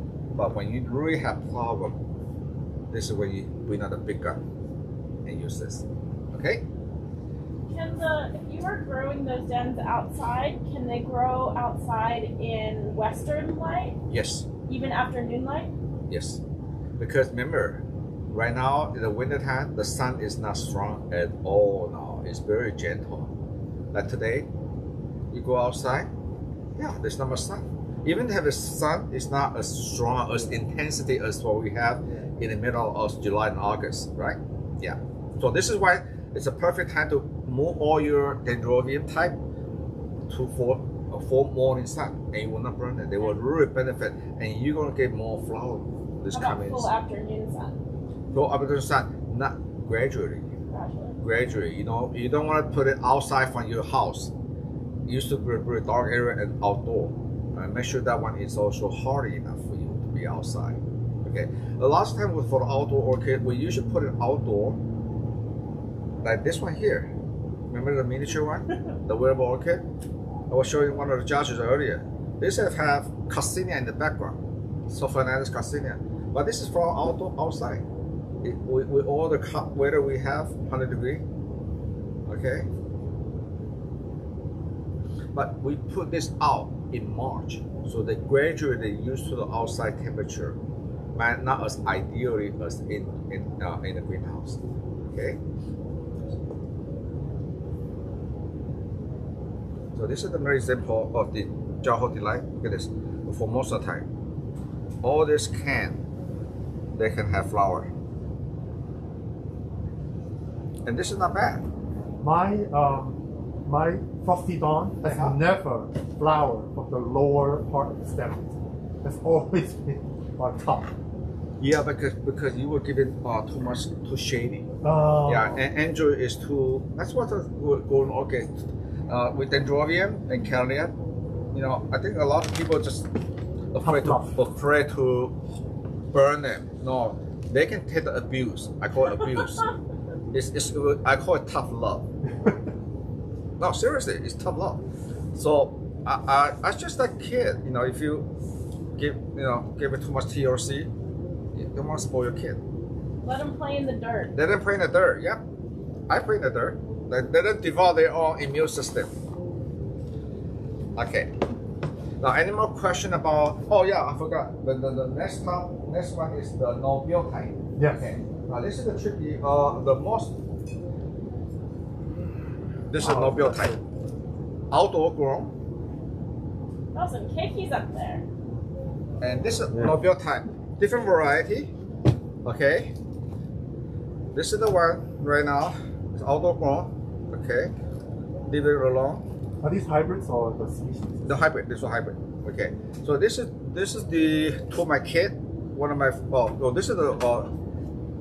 but when you really have problem, this is when you bring out the big gun and use this. Okay. Can the if you are growing those dens outside, can they grow outside in western light, Yes. even afternoon light? Yes, because remember, right now in the winter time, the sun is not strong at all now. It's very gentle. Like today, you go outside, yeah, there's not much sun. Even if the sun is not as strong as intensity as what we have in the middle of July and August, right? Yeah. So this is why it's a perfect time to move all your dendrobium type to for uh, for morning sun, and you will not burn them. They will really benefit, and you're gonna get more flower this How coming. full afternoon sun? Go up to the sun, not gradually. Gotcha. Gradually, you know, you don't want to put it outside from your house. Used to be a very dark area and outdoor. And make sure that one is also hardy enough for you to be outside. Okay. The last time was for the outdoor orchid, we usually put it outdoor, like this one here. Remember the miniature one, the wearable orchid? I was showing one of the judges earlier. This have have coccinea in the background, Sophronitis coccinea, but this is for outdoor outside. It, with, with all the weather we have, 100 degree, okay. But we put this out in March, so they gradually used to the outside temperature, but not as ideally as in in uh, in the greenhouse. Okay. So this is the very example of the Jaho Delight. Look at this, For most of type. All this can, they can have flower. And this is not bad. My um, my frosty dawn has Uh-huh. never flowered from the lower part of the stem. It's always been on top. Yeah, because because you were given uh, too much too shady. Uh, Yeah, and Andrew is too. That's what the golden orchid uh, with dendrobium and camellia. You know, I think a lot of people just afraid to afraid to burn them. No, they can take the abuse. I call it abuse. it's, it's I call it tough love. No, seriously, it's tough love. So I, I, I just like kid. You know, if you give you know give it too much TLC, you don't want to spoil your kid. Let them play in the dirt. Let them play in the dirt. Yep, I play in the dirt. Let, let them develop their own immune system. Okay. Now, any more question about? Oh yeah, I forgot. The, the, the next top, next one is the nobile type. Yes. Okay. Now this is the tricky. Uh, the most. This is Oh, nobile type. Outdoor grown, Oh, some keikis up there. and this is Yeah. nobile type. Different variety. Okay. This is the one right now. It's outdoor grown. Okay. Leave it alone. Are these hybrids or the species? The hybrid. This is a hybrid. Okay. So this is this is the to my kid. One of my oh no, this is the uh,